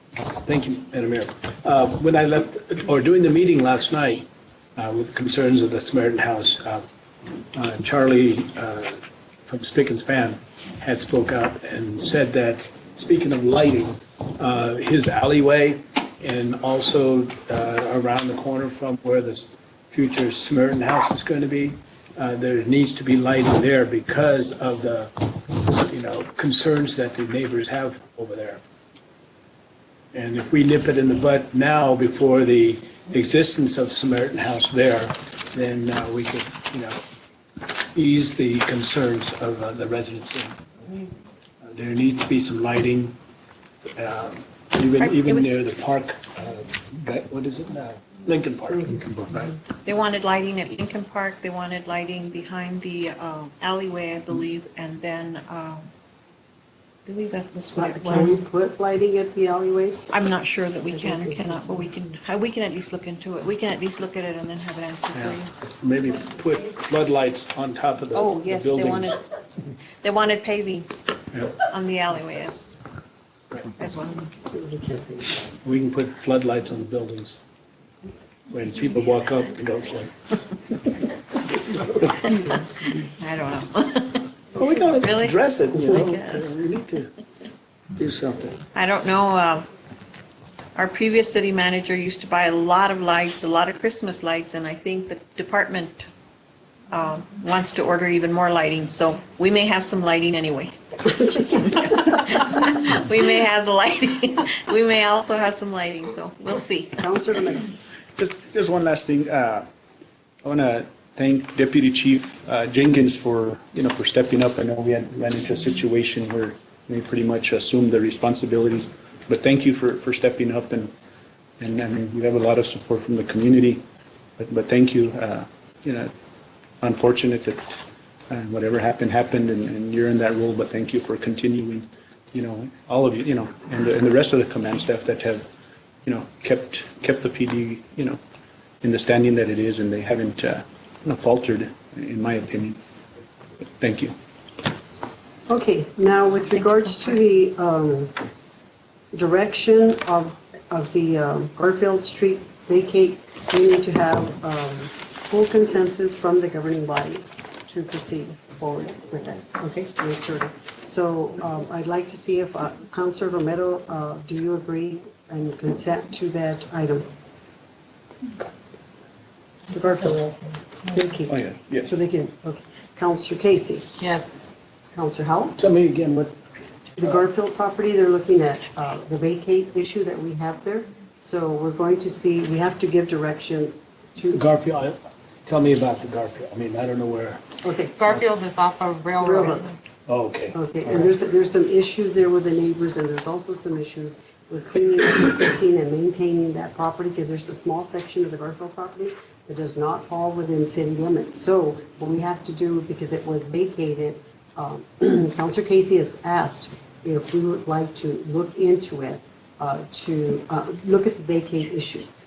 Thank you, Madam Mayor. Uh, When I left, or during the meeting last night uh, with concerns of the Samaritan House, uh, uh, Charlie uh, from Spick and Span had spoke up and said that, speaking of lighting, uh, his alleyway and also uh, around the corner from where this future Samaritan House is going to be, uh, there needs to be lighting there because of the, you know, concerns that the neighbors have over there. And if we nip it in the bud now before the existence of Samaritan House there, then uh, we could, you know, ease the concerns of uh, the residents. there. Uh, There needs to be some lighting, um, Right, even, it even was- near the park, uh, that- what is it now? Lincoln Park. Lincoln Park. They wanted lighting at Lincoln Park, they wanted lighting behind the um, alleyway, I believe, and then, um, I believe that was what it Can we was. put lighting at the alleyways? I'm not sure that we can or cannot, but we can, uh, we can at least look into it. We can at least look at it and then have an answer for you. Maybe put floodlights on top of the the Oh, buildings. yes, they wanted, they wanted paving Yeah. on the alleyways as well. We can put floodlights on the buildings. When people walk up, it goes like, I don't know. oh, we gotta Really? address it, you I know? guess. We need to do something. I don't know, uh, our previous city manager used to buy a lot of lights, a lot of Christmas lights, and I think the department um, wants to order even more lighting, so we may have some lighting anyway. We may have the lighting, we may also have some lighting, so we'll see. Counselor Lemon. Just, just one last thing. Uh, I want to thank Deputy Chief uh, Jenkins for, you know, for stepping up. I know we had ran into a situation where we pretty much assumed the responsibilities, but thank you for, for stepping up and, and I mean, you have a lot of support from the community, but, but thank you. Uh, You know, unfortunate that uh, whatever happened, happened and, and you're in that role, but thank you for continuing, you know, all of you, you know, and, the- and the rest of the command staff that have, you know, kept, kept the PD, you know, in the standing that it is, and they haven't uh, you know, faltered, in my opinion. Thank you. Okay, now with regards to the um, direction of, of the um, Garfield Street vacate, we need to have um, full consensus from the governing body to proceed forward with that, okay? Yes, sir. So um, I'd like to see if uh, Counselor Romero, uh, do you agree and consent to that item? The Garfield Oh, vacate, yeah, yes. so they can, okay. Counselor Casey, Yes. Counselor Howell? Tell me again what The Garfield property, they're looking at uh, the vacate issue that we have there. So we're going to see, we have to give direction to, Garfield, I- tell me about the Garfield. I mean, I don't know where, okay, Garfield is off of Railroad. Railroad. oh, okay. okay. And there's, there's some issues there with the neighbors and there's also some issues with cleaning, and fixing and maintaining that property because there's a small section of the Garfield property that does not fall within city limits. So what we have to do, because it was vacated, um, Counselor Casey has asked if we would like to look into it, uh, to uh, look at the vacate issue.